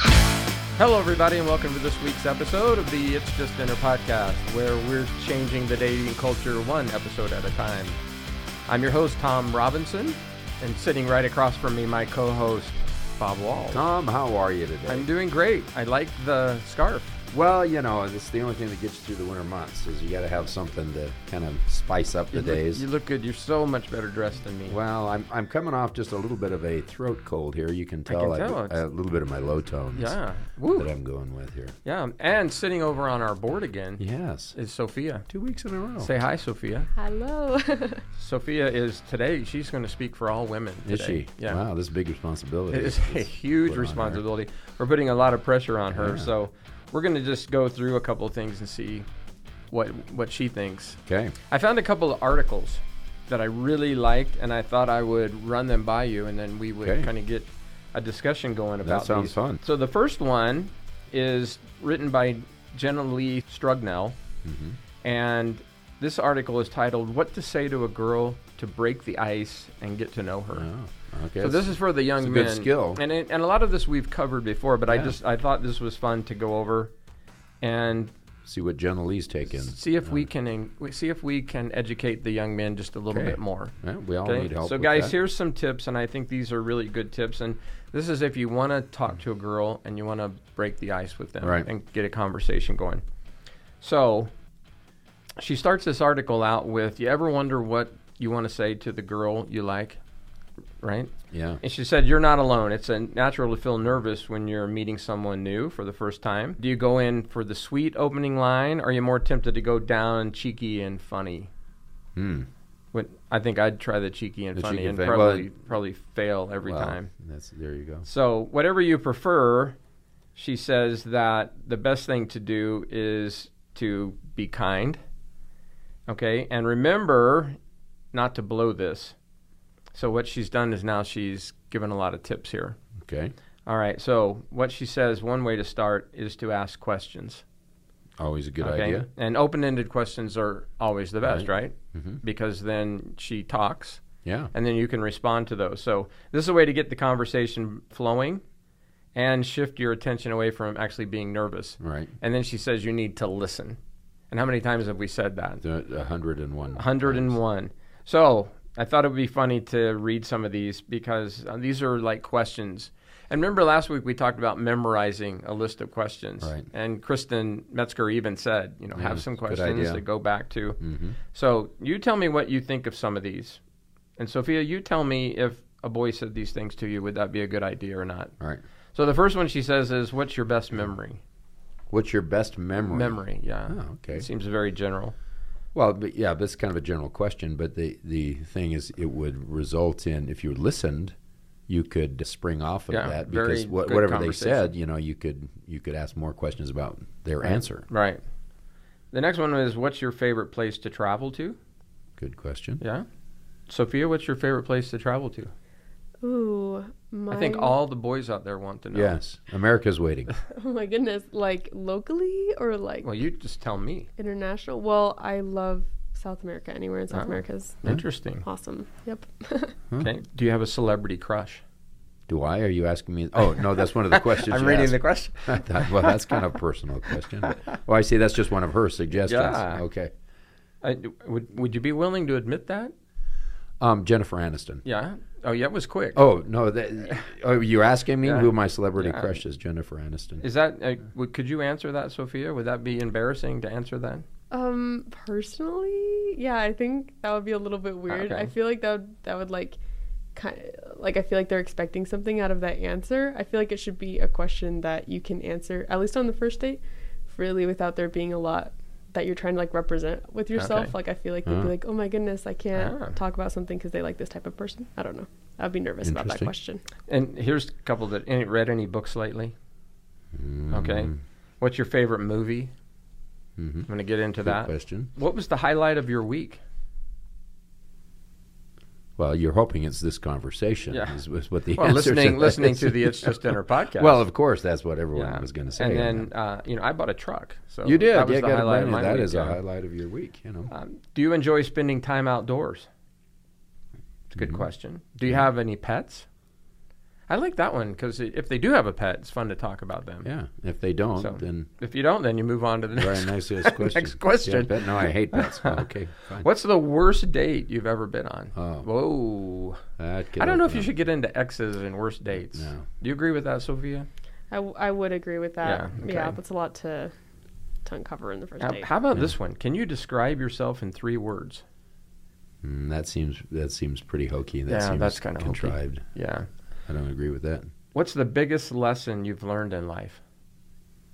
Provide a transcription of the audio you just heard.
Hello, everybody, and welcome to this week's episode of the It's Just Dinner podcast, where we're changing the dating culture one episode at a time. I'm your host, Tom Robinson, and sitting right across from me, my co host, Bob Wall. Tom, how are you today? I'm doing great. I like the scarf. well, you know, it's the only thing that gets you through the winter months is you got to have something to kind of spice up the You look- days. you look good. You're so much better dressed than me. well, I'm, I'm coming off just a little bit of a throat cold here. You can tell, can tell. a little bit of my low tones Yeah. that I'm going with here. Yeah. And sitting over on our board again Yes. is Sophia. Two weeks in a row. Say hi, Sophia. Hello. Sophia is today, she's going to speak for all women. is today. she? Yeah. Wow, this is a big responsibility. It is a It's huge put on her. responsibility. We're putting a lot of pressure on her, Yeah. so we're going to just go through a couple of things and see what what she thinks. Okay. I found a couple of articles that I really liked, and I thought I would run them by you, and then we would Okay. kind of get a discussion going about. sounds these. fun. So the first one is written by Jenna Lee Strugnell, Mm-hmm. and this article is titled "What to Say to a Girl to Break the Ice and Get to Know Her." Oh, okay. So this is for the young it's a men. good skill. and it, and a lot of this we've covered before, but I Yeah. just I thought this was fun to go over, and See what Jenna Lee's taking. see if we can en- we- see if we can educate the young men just a little Okay. bit more. Yeah, we all Okay? need help. So with guys, that. here's some tips, and I think these are really good tips. And this is if you want to talk to a girl and you want to break the ice with them Right. and get a conversation going. So she starts this article out with, "You ever wonder what you want to say to the girl you like?" Right. Yeah. And she said, You're not alone. It's uh, natural to feel nervous when you're meeting someone new for the first time. Do you go in for the sweet opening line? Or are you more tempted to go down cheeky and funny? Hmm. What, I think I'd try the cheeky and The funny cheeky and thing. probably, Well, probably fail every Well, time. That's there. You go. So, whatever you prefer, she says that the best thing to do is to be kind. Okay. And remember not to blow this. So, what she's done is now she's given a lot of tips here. Okay. All right. So what she says, one way to start is to ask questions. Always a good idea. And open-ended questions are always the best, right? Mhm. Because then she talks, Yeah. and then you can respond to those. So this is a way to get the conversation flowing, and shift your attention away from actually being nervous. Right. And then she says you need to listen. And how many times have we said that? The- a hundred and one. 101. So I thought it would be funny to read some of these because uh, these are like questions. And remember last week we talked about memorizing a list of questions. Right. And Kristen Metzger even said, you know, have Yeah, some good questions idea. to go back to. Mm-hmm. So you tell me what you think of some of these. And Sophia, you tell me if a boy said these things to you, would that be a good idea or not? All right. So the first one she says is, what's your best memory? What's your best memory? Memory, yeah. Oh, okay. It seems very general. Well, but yeah, that's kind of a general question, but the the thing is, it would result in if you listened, you could spring off of Yeah, that very because wha- good whatever they conversation. said, you know, you could you could ask more questions about their answer. Right. The next one is what's your favorite place to travel to? Good question. Yeah. Sophia, what's your favorite place to travel to? Ooh, my I think all the boys out there want to know. Yes, America's waiting. Oh my goodness, like locally or like Well, you just tell me. international? Well, I love South America. Anywhere in South Oh. America is Interesting. awesome. Yep. Okay. Do you have a celebrity crush? Do I? Are you asking me? Oh no, that's one of the questions. I'm you reading asked. the question. I thought, well, that's kind of a personal question. Well, I see. That's just one of her suggestions. Yeah. Okay. I, would Would you be willing to admit that? Um, Jennifer Aniston. Yeah. Oh, yeah, it was quick. Oh no! That, oh, you're asking me Yeah. who my celebrity Yeah. crush is? Jennifer Aniston. Is that? Uh, would, could you answer that, Sophia? Would that be embarrassing to answer that? um, personally, yeah, I think that would be a little bit weird. Okay. I feel like that would, that would like kind of, like I feel like they're expecting something out of that answer. I feel like it should be a question that you can answer at least on the first date, really without there being a lot that you're trying to like represent with yourself. Okay. Hmm. Like I feel like they'd be Ah. like, "Oh my goodness, I can't Ah. talk about something because they like this type of person." I don't know. I'd be nervous about that Interesting. question. And here's a couple that any, read any books lately. Mm. Okay. What's your favorite movie? Mm-hmm. I'm going to get into Good that. question. What was the highlight of your week? Well, you're hoping it's this conversation Yeah. is, is what the Well, answer listening that listening is. to the It's Just Dinner podcast. Well, of course, that's what everyone Yeah. was going to say. And on then that. uh, you know I bought a truck. So you did. That was yeah, the gotta highlight of admit it. my That week, is yeah. a highlight of your week. You know. Um, do you enjoy spending time outdoors? It's a good Mm-hmm. question. Do you have any pets? I like that one because if they do have a pet, it's fun to talk about them. Yeah. If they don't, So- then If you don't, then you move on to the very next. nice ask question. Next question. Yeah, bet- no, I hate pets. Oh, okay, fine. What's the worst date you've ever been on? Oh. Whoa. I'd get I don't know if you open should get into exes and worst dates. No. Do you agree with that, Sophia? I, w- I would agree with that. Yeah, Yeah, okay. that's a lot to to uncover in the first Now, date. how about this one? Can you describe yourself in three words? up. Mm, that seems that seemes pretty hokey. That Yeah, seems that's kinda hokey. contrived. Yeah. I don't agree with that. What's the biggest lesson you've learned in life?